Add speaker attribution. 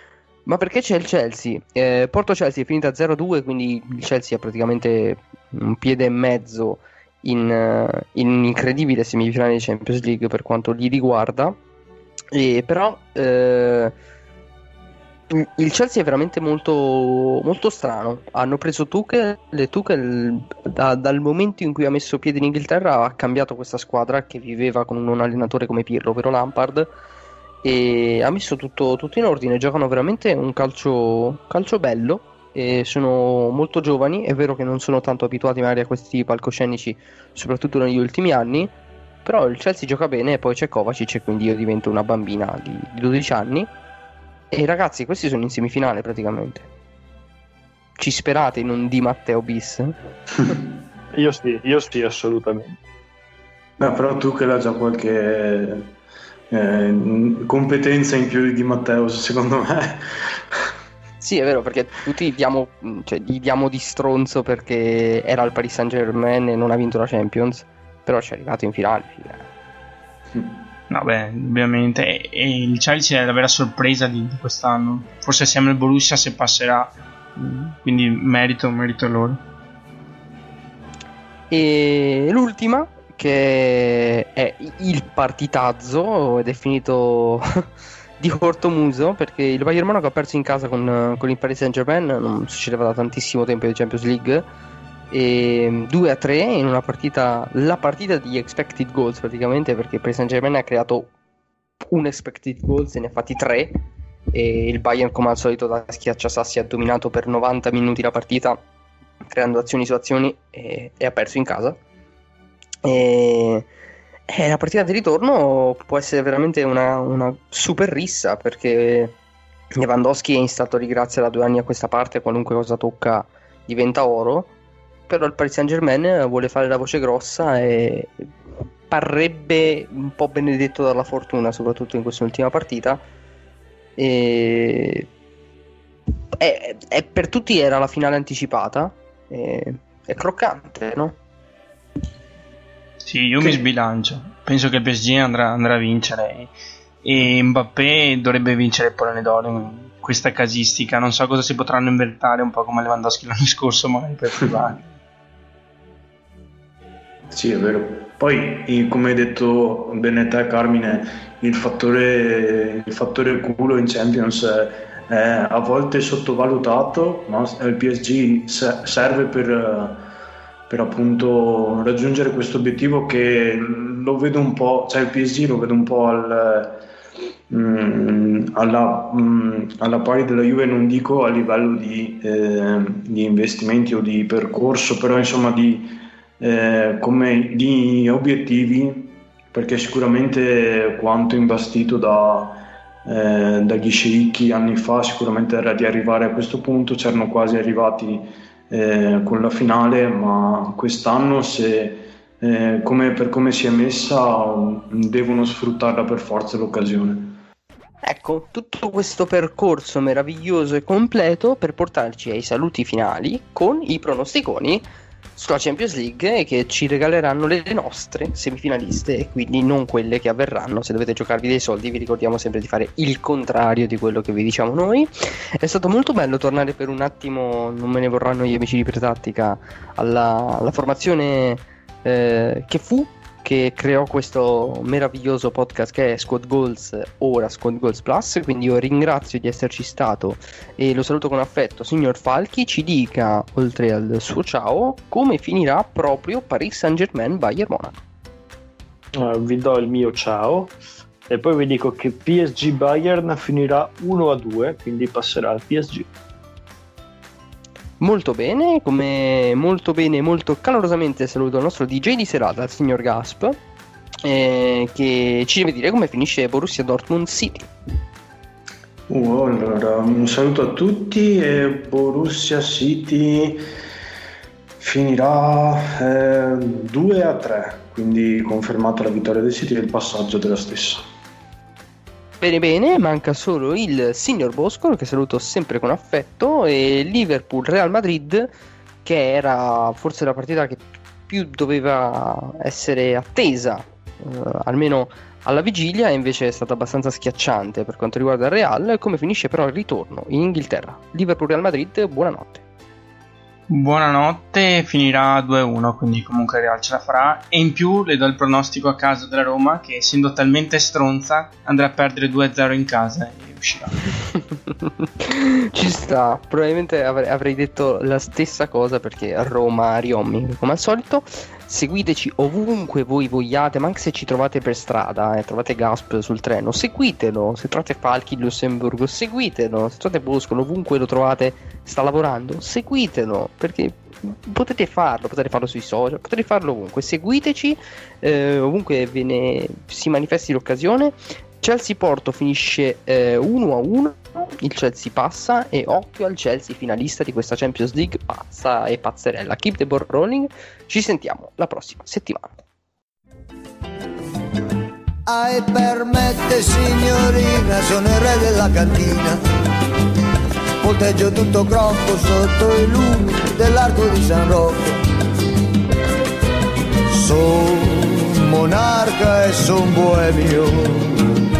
Speaker 1: ma perché c'è il Chelsea? Eh, Porto-Chelsea è finita 0-2, quindi il Chelsea ha praticamente un piede e mezzo in, eh, in un'incredibile semifinale di Champions League per quanto li riguarda. E però eh, il il Chelsea è veramente molto, molto strano. Hanno preso Tuchel e Tuchel da- dal momento in cui ha messo piede in Inghilterra ha cambiato questa squadra che viveva con un allenatore come Pirlo, però Lampard e ha messo tutto, tutto in ordine. Giocano veramente un calcio, calcio bello. Sono molto giovani. È vero che non sono tanto abituati magari a questi palcoscenici, soprattutto negli ultimi anni. Però il Chelsea gioca bene. E poi c'è Kovacic, e quindi io divento una bambina di, di 12 anni. E ragazzi, questi sono in semifinale praticamente. Ci sperate in un Di Matteo bis?
Speaker 2: Io sì, io sì, assolutamente.
Speaker 3: Beh, però tu che l'ha già qualche eh, competenza in più di Matteo, secondo me.
Speaker 1: Sì, è vero, perché tutti gli diamo, cioè, gli diamo di stronzo perché era al Paris Saint Germain e non ha vinto la Champions, però ci è arrivato in finale. figa.
Speaker 4: No, beh, ovviamente. E, e il Chelsea è la vera sorpresa di, di quest'anno. Forse siamo il Borussia se passerà. Mm, Quindi merito, merito a loro.
Speaker 1: E l'ultima, che è il partitazzo, è finito di cortomuso, perché il Bayern Monaco ha perso in casa con, con il Paris Saint Germain, non succedeva da tantissimo tempo di Champions League, 2 a 3 in una partita, la partita di expected goals praticamente, perché Paris Saint Germain ha creato un expected goals e ne ha fatti 3, e il Bayern come al solito da schiacciasassi ha dominato per 90 minuti la partita creando azioni su azioni e, e ha perso in casa. E, e la partita di ritorno può essere veramente una, una super rissa perché Lewandowski è in stato di grazia da due anni a questa parte qualunque cosa tocca diventa oro però il Paris Saint Germain vuole fare la voce grossa e parrebbe un po' benedetto dalla fortuna soprattutto in quest'ultima partita e e- e per tutti era la finale anticipata. e- è croccante, no?
Speaker 4: Sì, io
Speaker 3: Che-
Speaker 4: mi sbilancio. Penso che il PSG andrà, andrà a vincere. E Mbappé dovrebbe vincere il pallone d'oro in questa casistica. Non so cosa si potranno inventare, un po' come Lewandowski l'anno scorso, magari per privare.
Speaker 3: Sì, è vero. Poi, come hai detto bene te, Carmine, il fattore, il fattore culo in Champions è, è a volte sottovalutato, no? Il PSG se- serve per, per appunto raggiungere questo obiettivo che lo vedo un po', cioè il PSG lo vedo un po' al, mm, alla, mm, alla, pari della Juve, non dico a livello di, eh, di investimenti o di percorso, però insomma di, eh, come, di obiettivi, perché sicuramente quanto imbastito da, eh, dagli sceicchi anni fa sicuramente era di arrivare a questo punto, c'erano quasi arrivati eh, con la finale, ma quest'anno se, eh, come, per come si è messa devono sfruttarla per forza l'occasione.
Speaker 1: Ecco, tutto questo percorso meraviglioso e completo per portarci ai saluti finali con i pronosticoni sulla Champions League che ci regaleranno le nostre semifinaliste e quindi non quelle che avverranno. Se dovete giocarvi dei soldi, vi ricordiamo sempre di fare il contrario di quello che vi diciamo noi. È stato molto bello tornare per un attimo, non me ne vorranno gli amici di Pretattica, alla, alla formazione eh, che fu che creò questo meraviglioso podcast che è Squad Goals, ora Squad Goals Plus. Quindi io ringrazio di esserci stato e lo saluto con affetto. Signor Falchi, ci dica, oltre al suo ciao, come finirà proprio Paris Saint Germain Bayern Monaco.
Speaker 2: Uh, vi do il mio ciao e poi vi dico che PSG Bayern finirà 1 a 2, quindi passerà al PSG.
Speaker 1: Molto bene, come molto bene, molto calorosamente saluto il nostro DJ di serata, il signor Gasp, eh, che ci deve dire come finisce Borussia Dortmund City.
Speaker 3: Uh, allora, un saluto a tutti e Borussia City finirà eh, 2 a 3, quindi confermata la vittoria del City e il passaggio della stessa.
Speaker 1: Bene bene, manca solo il signor Bosco che saluto sempre con affetto e Liverpool Real Madrid che era forse la partita che più doveva essere attesa, eh, almeno alla vigilia, e invece è stata abbastanza schiacciante per quanto riguarda il Real. Come finisce però il ritorno in Inghilterra? Liverpool Real Madrid, buonanotte.
Speaker 4: Buonanotte, finirà 2-1, quindi comunque il Real ce la farà. E in più le do il pronostico a caso della Roma che essendo talmente stronza andrà a perdere 2-0 in casa uscirà.
Speaker 1: Ci sta, probabilmente avrei, avrei, detto la stessa cosa perché Roma riommi come al solito. Seguiteci ovunque voi vogliate, ma anche se ci trovate per strada eh, trovate Gasp sul treno, seguitelo. Se trovate Falchi in Lussemburgo, seguitelo. Se trovate Boscolo, ovunque lo trovate, sta lavorando, seguitelo perché potete farlo, potete farlo sui social, potete farlo ovunque. Seguiteci eh, ovunque ve ne si manifesti l'occasione. Chelsea Porto finisce eh, 1 a 1 il Chelsea passa e occhio al Chelsea finalista di questa Champions League pazza e pazzerella. Keep the ball rolling, ci sentiamo la prossima settimana.
Speaker 5: Ai permette signorina, sono il re della cantina. Volteggio tutto crocco sotto i lumi dell'arco di San Rocco. Sono monarca e son boemio